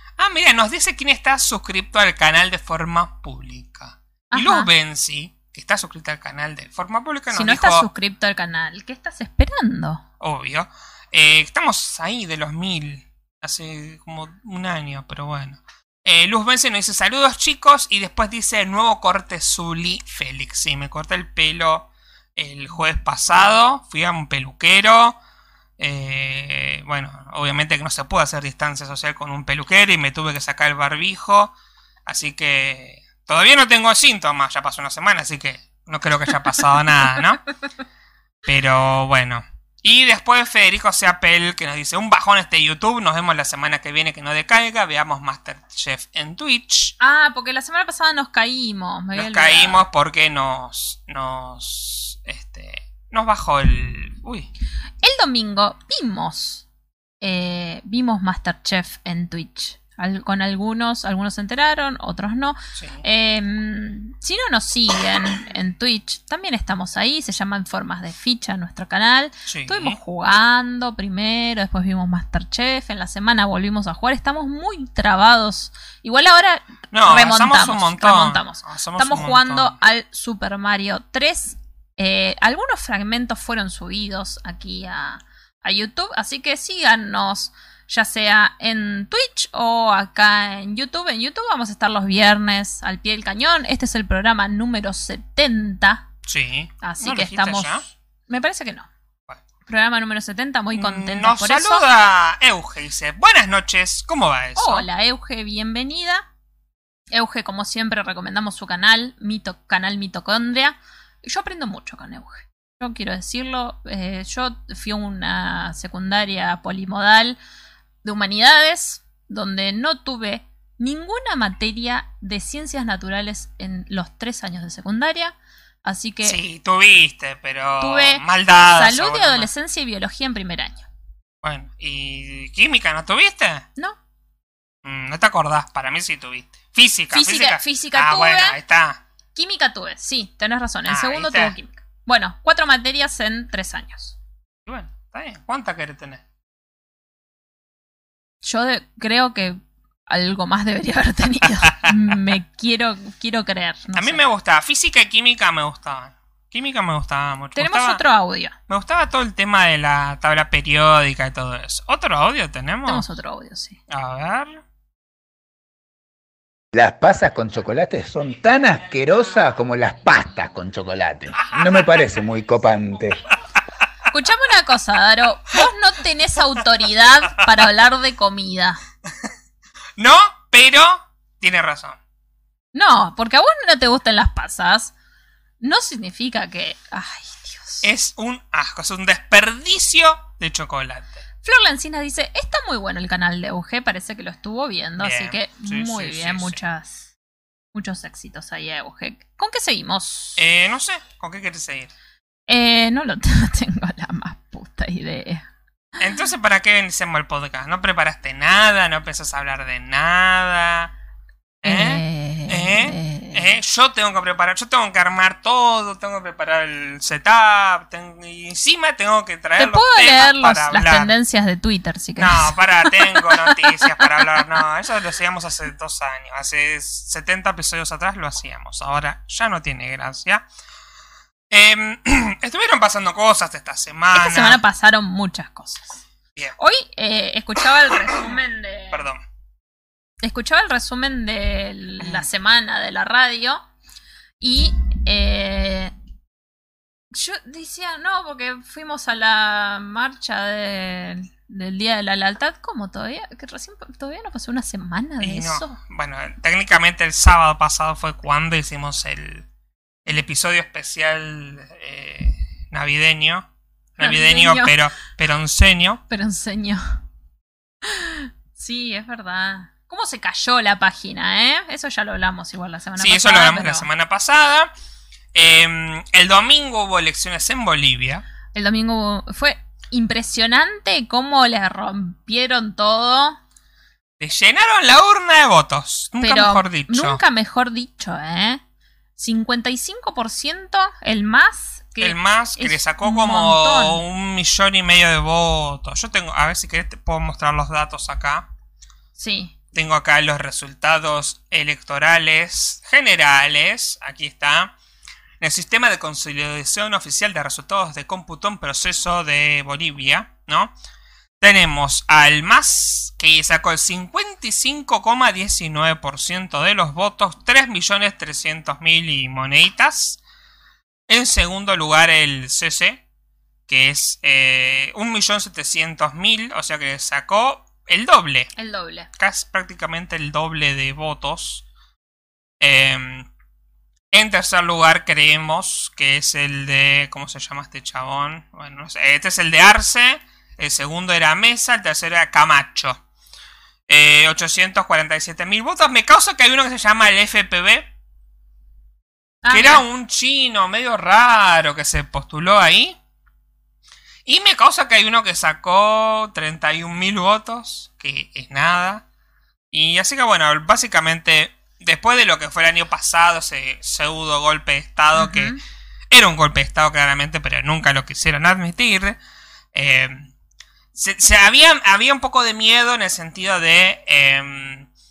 Ah, mira, nos dice quién está suscrito al canal de forma pública. Y. Luz Benzi, que está suscrita al canal de forma pública, nos Si no dijo, estás suscrito al canal, ¿qué estás esperando? obvio, eh, estamos ahí de los mil, hace como un año, pero bueno. Eh, Luz Benzi nos dice saludos chicos y después dice nuevo corte Zully Félix. Sí, me corté el pelo el jueves pasado, fui a un peluquero. Eh, bueno, obviamente que no se puede hacer distancia social con un peluquero y me tuve que sacar el barbijo. Así que todavía no tengo síntomas, ya pasó una semana, así que no creo que haya pasado nada, ¿no? Pero bueno. Y después Federico Seapel que nos dice un bajón este YouTube, nos vemos la semana que viene que no decaiga, veamos Masterchef en Twitch. Ah, porque la semana pasada nos caímos. Me Nos caímos porque nos nos este nos bajó el uy, El domingo vimos. eh, vimos Masterchef en Twitch. Al- con algunos, algunos se enteraron, otros no. Sí. Eh, si no nos siguen en Twitch, también estamos ahí. Se llaman Formas de Ficha nuestro canal. Sí. Estuvimos jugando primero, después vimos Masterchef. En la semana volvimos a jugar. Estamos muy trabados. Igual ahora No, remontamos. avanzamos un montón. remontamos. Estamos un jugando montón. al Super Mario 3. Eh, algunos fragmentos fueron subidos aquí a, a YouTube, así que síganos ya sea en Twitch o acá en YouTube. En YouTube vamos a estar los viernes al pie del cañón. Este es el programa número 70, Sí. así ¿No que estamos... ya? Me parece que no. Bueno. Programa número 70, muy Mm, Nos por eso. saluda Euge, dice, buenas noches, ¿cómo va eso? Hola, Euge, bienvenida. Euge, como siempre, recomendamos su canal, Mito, canal Mitocondria. Yo aprendo mucho con Euge. Yo quiero decirlo, eh, yo fui a una secundaria polimodal de humanidades donde no tuve ninguna materia de ciencias naturales en los tres años de secundaria. Así que Sí, tuviste, pero Tuve mal dada, salud y seguramente. adolescencia y biología en primer año. Bueno, ¿y química no tuviste? ¿No? Mm, no te acordás, para mí sí tuviste. Física, Física- física. física ah, tuve. bueno, ahí está. Química tuve, sí, tenés razón. El Ah, segundo tuvo química. Bueno, cuatro materias en tres años. Y bueno, está bien. ¿Cuánta querés tener? Yo de- creo que algo más debería haber tenido. me quiero, quiero creer. no a mí sé. me gustaba. Física y química me gustaban. Química me gustaba mucho. Tenemos gustaba- otro audio. Me gustaba todo el tema de la tabla periódica y todo eso. ¿Otro audio tenemos? Tenemos otro audio, sí. A ver. Las pasas con chocolate son tan asquerosas como las pastas con chocolate. No me parece muy copante. Escuchame una cosa, Daro. Vos no tenés autoridad para hablar de comida. No, pero tiene razón. No, porque a vos no te gustan las pasas. No significa que. Ay, Dios. Es un asco, es un desperdicio de chocolate. Flor Lancina dice: Está muy bueno el canal de UG, parece que lo estuvo viendo, Bien, así que sí, muy sí, bien, sí, muchas. Muchos éxitos ahí a UG. ¿Con qué seguimos? Eh, no sé, ¿con qué quieres seguir? Eh, no lo tengo la más puta idea. Entonces, ¿para qué hacemos el podcast? ¿No preparaste nada? ¿No pensás hablar de nada? ¿Eh? Eh, ¿Eh? eh. Yo tengo que preparar, yo tengo que armar todo, tengo que preparar el setup, tengo- y encima tengo que traer Te los puedo temas leer los- para las hablar. tendencias de Twitter si querés. No, para, tengo noticias para hablar. No, eso lo hacíamos hace dos años. Hace 70 episodios atrás lo hacíamos. Ahora ya no tiene gracia. Em, estuvieron pasando cosas esta semana. Esta semana pasaron muchas cosas. Bien. Hoy eh, escuchaba el resumen de. Perdón. Escuchaba el resumen de la semana de la radio. Y eh, yo decía, no, porque fuimos a la marcha de- del Día de la Lealtad. ¿Cómo todavía? Que recién todavía no pasó una semana de Y eso. no, bueno, técnicamente el sábado pasado fue cuando hicimos el, el episodio especial eh, navideño. Navideño, Navideño. pero pero enseño. Pero enseño. Sí, es verdad. ¿Cómo se cayó la página, eh? Eso ya lo hablamos igual la semana Sí, pasada. eso lo hablamos pero la semana pasada. Em, el domingo hubo elecciones en Bolivia. El domingo fue impresionante cómo le rompieron todo. Te llenaron la urna de votos. Nunca pero mejor dicho. Nunca mejor dicho, ¿eh? 55% el más que el más que le sacó un como montón. un millón y medio de votos. Yo tengo, a ver si querés, te puedo mostrar los datos acá. Sí. Tengo acá los resultados electorales generales. Aquí está. En el sistema de consolidación oficial de resultados de cómputo en proceso de Bolivia, ¿no? Tenemos al MAS que sacó el 55,19% de los votos, 3.300.000 y moneditas. En segundo lugar el CC, que es eh, 1.700.000, o sea que sacó el doble El doble. casi prácticamente el doble de votos. Eh, en tercer lugar creemos que es el de... ¿Cómo se llama este chabón? Bueno, no sé. Este es el de Arce. El segundo era Mesa. El tercero era Camacho. Eh, 847 mil votos. Me causa que hay uno que se llama el. Ah, que era mira. un chino medio raro que se postuló ahí. Y me causa que hay uno que sacó 31 mil votos. Que es nada. Y así que bueno, básicamente, después de lo que fue el año pasado, ese pseudo golpe de Estado, que era un golpe de Estado claramente, pero nunca lo quisieron admitir, eh, se, se había, había un poco de miedo en el sentido de... eh,